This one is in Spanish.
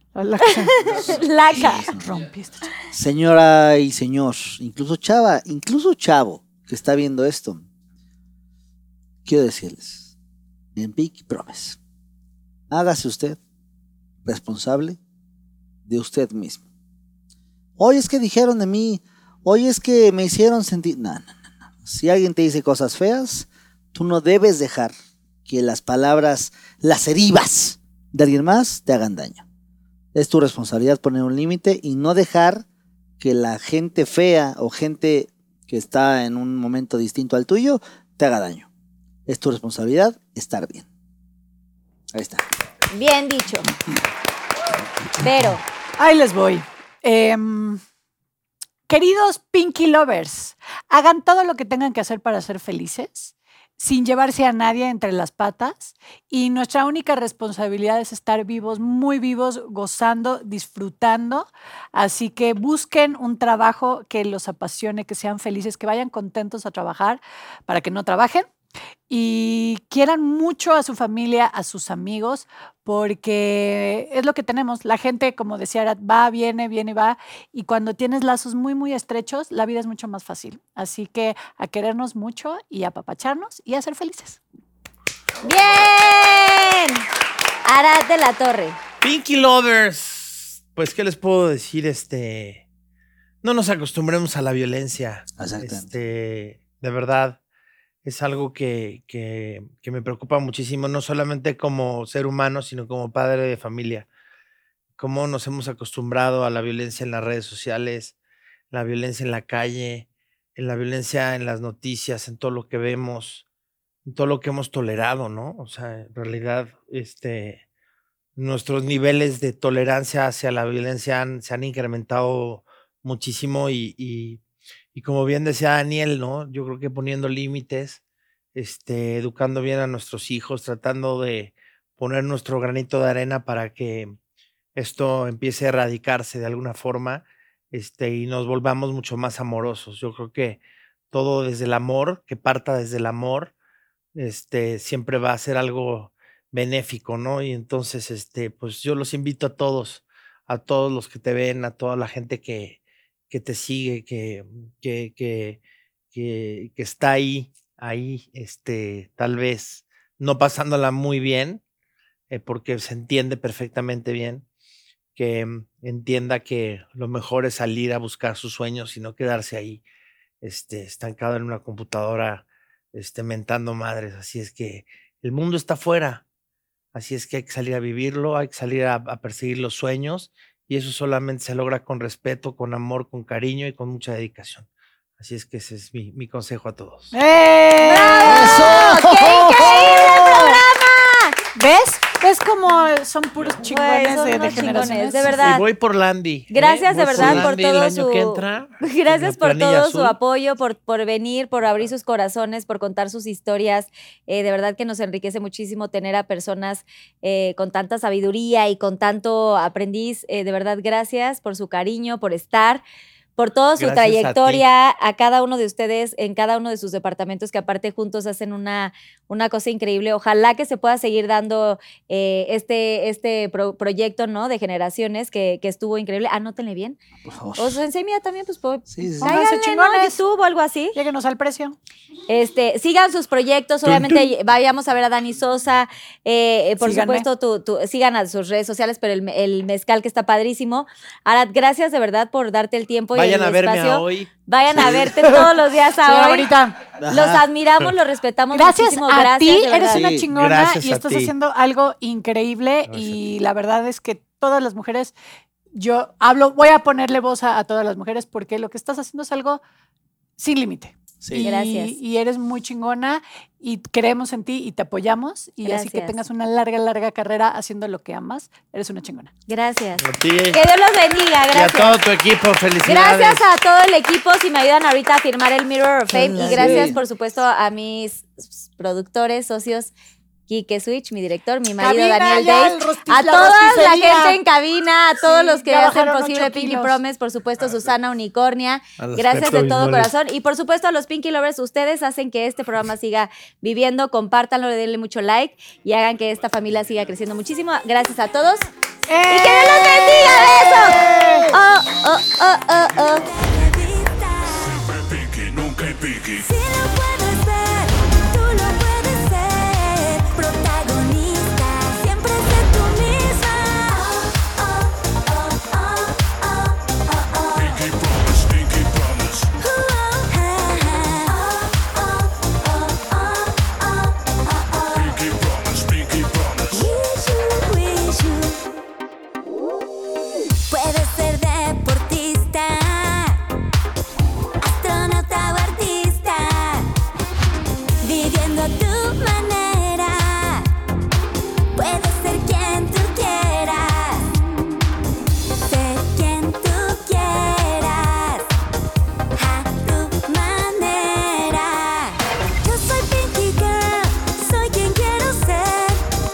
Hola, que- laca. Rompí esta chica. Señora y señor, incluso chava, incluso chavo que está viendo esto, quiero decirles, en Big Promise, hágase usted responsable de usted mismo. Hoy es que dijeron de mí, hoy es que me hicieron sentir... No, no, no, no. Si alguien te dice cosas feas, tú no debes dejar que las palabras, las herivas de alguien más te hagan daño. Es tu responsabilidad poner un límite y no dejar que la gente fea o gente que está en un momento distinto al tuyo te haga daño. Es tu responsabilidad estar bien. Ahí está. Bien dicho. Pero, Ahí les voy. Em, queridos Pinky Lovers, hagan todo lo que tengan que hacer para ser felices, sin llevarse a nadie entre las patas. Y nuestra única responsabilidad es estar vivos, muy vivos, gozando, disfrutando. Así que busquen un trabajo que los apasione, que sean felices, que vayan contentos a trabajar para que no trabajen. Y quieran mucho a su familia, a sus amigos, porque es lo que tenemos. La gente, como decía Arad, va, viene, viene, va. Y cuando tienes lazos muy, muy estrechos, la vida es mucho más fácil. Así que a querernos mucho y a apapacharnos y a ser felices. ¡bien! Arad de la Torre. Pinky Lovers. Pues, ¿qué les puedo decir? Este. No nos acostumbremos a la violencia. Exactamente. Este, de verdad, es algo que, que- que me preocupa muchísimo, no solamente como ser humano, sino como padre de familia. Cómo nos hemos acostumbrado a la violencia en las redes sociales, la violencia en la calle, en la violencia en las noticias, en todo lo que vemos, en todo lo que hemos tolerado, ¿no? O sea, en realidad, este, nuestros niveles de tolerancia hacia la violencia han- se han incrementado muchísimo y, y, y como bien decía Daniel, ¿no? Yo creo que poniendo límites, este, educando bien a nuestros hijos, tratando de poner nuestro granito de arena para que esto empiece a erradicarse de alguna forma este, y nos volvamos mucho más amorosos. Yo creo que todo desde el amor, que parta desde el amor, este, siempre va a ser algo benéfico, ¿no? Y entonces, este, pues yo los invito a todos, a todos los que te ven, a toda la gente que, que te sigue, que, que, que, que, que está ahí, ahí, este, tal vez no pasándola muy bien, eh, porque se entiende perfectamente bien, que mm, entienda que lo mejor es salir a buscar sus sueños y no quedarse ahí, este, estancado en una computadora, este, mentando madres. Así es que el mundo está afuera. Así es que hay que salir a vivirlo, hay que salir a- a perseguir los sueños y eso solamente se logra con respeto, con amor, con cariño y con mucha dedicación. Así es que ese es mi, mi consejo a todos. ¡Eso! ¡Eh! ¡Qué increíble el programa! ¿Ves? ¿Ves cómo son puros Güey, chingones son de, de unos generaciones? chingones, de verdad. Y voy por Landy. ¿eh? Gracias, de Voy verdad, por Landy todo el año que su- entra. Gracias La por planilla todo su azul. apoyo, por, por venir, por abrir sus corazones, por contar sus historias. Eh, de verdad que nos enriquece muchísimo tener a personas eh, con tanta sabiduría y con tanto aprendiz. Eh, de verdad, gracias por su cariño, por estar, por toda su Gracias a ti. trayectoria, a, cada uno de ustedes, en cada uno de sus departamentos, que aparte juntos hacen una, una cosa increíble. Ojalá que se pueda seguir dando eh, este, este pro- proyecto ¿no? de generaciones que, que estuvo increíble. Anótenle bien. Por favor. Os enseña también, pues, por, Sí, sí, sí. Pónganse Cáiganle, ¿no? en chingones. YouTube o algo así. Lléguenos al precio. Este, sigan sus proyectos, obviamente vayamos a ver a Dani Sosa, eh, eh, por Síganme. supuesto, tu- tu- sigan a sus redes sociales, pero el, me- el mezcal que está padrísimo. Arad, gracias de verdad por darte el tiempo Vayan y el a verme espacio. a hoy. Vayan a verte todos los días Señora a hoy. bonita. Los Ajá. admiramos, los respetamos Gracias muchísimo. a gracias, ti, de eres verdad. una Sí, chingona gracias y a estás ti. haciendo algo increíble Gracias a y ti. la verdad es que todas las mujeres, yo hablo, voy a ponerle voz a, a todas las mujeres porque lo que estás haciendo es algo sin límite. Sí. Y, Gracias. Y eres muy chingona y creemos en ti y te apoyamos y así que Gracias. tengas una larga, larga carrera haciendo lo que amas. Eres una chingona. Gracias. A ti Que Dios los bendiga, y a gracias. todo tu equipo. Felicidades. Gracias a todo el equipo si me ayudan ahorita a firmar el Mirror of Fame y gracias por supuesto a mis productores, socios Quique Switch, mi director, mi marido Cabina, Daniel ya, Days, el rosti- a la toda la rosticería. gente en cabina, a todos Sí, los que hacen ya bajaron posible ocho Pinky kilos. Promise, por supuesto Susana Unicornia, A los gracias de Pepto todo Bismoles. corazón y por supuesto a los Pinky Lovers, ustedes hacen que este programa siga viviendo, compártanlo, denle mucho like y hagan que esta familia siga creciendo muchísimo. Gracias a todos y que Dios los bendiga, besos. Oh, oh, oh, oh, oh. Pinky, nunca Pinky. Si lo puedes ver, tú lo puedes ser. Protagonista, siempre sé tú misma. Oh, oh, oh, oh, oh, oh, oh. Pinky promise, Pinky promise. Uh, oh, ah, ah. Oh, oh, oh, oh, oh, oh, oh. Pinky promise, Pinky promise. Wish you, wish you. Puedes ser deportista, astronauta o artista, viviendo a tu manera. Puedes ser quien tú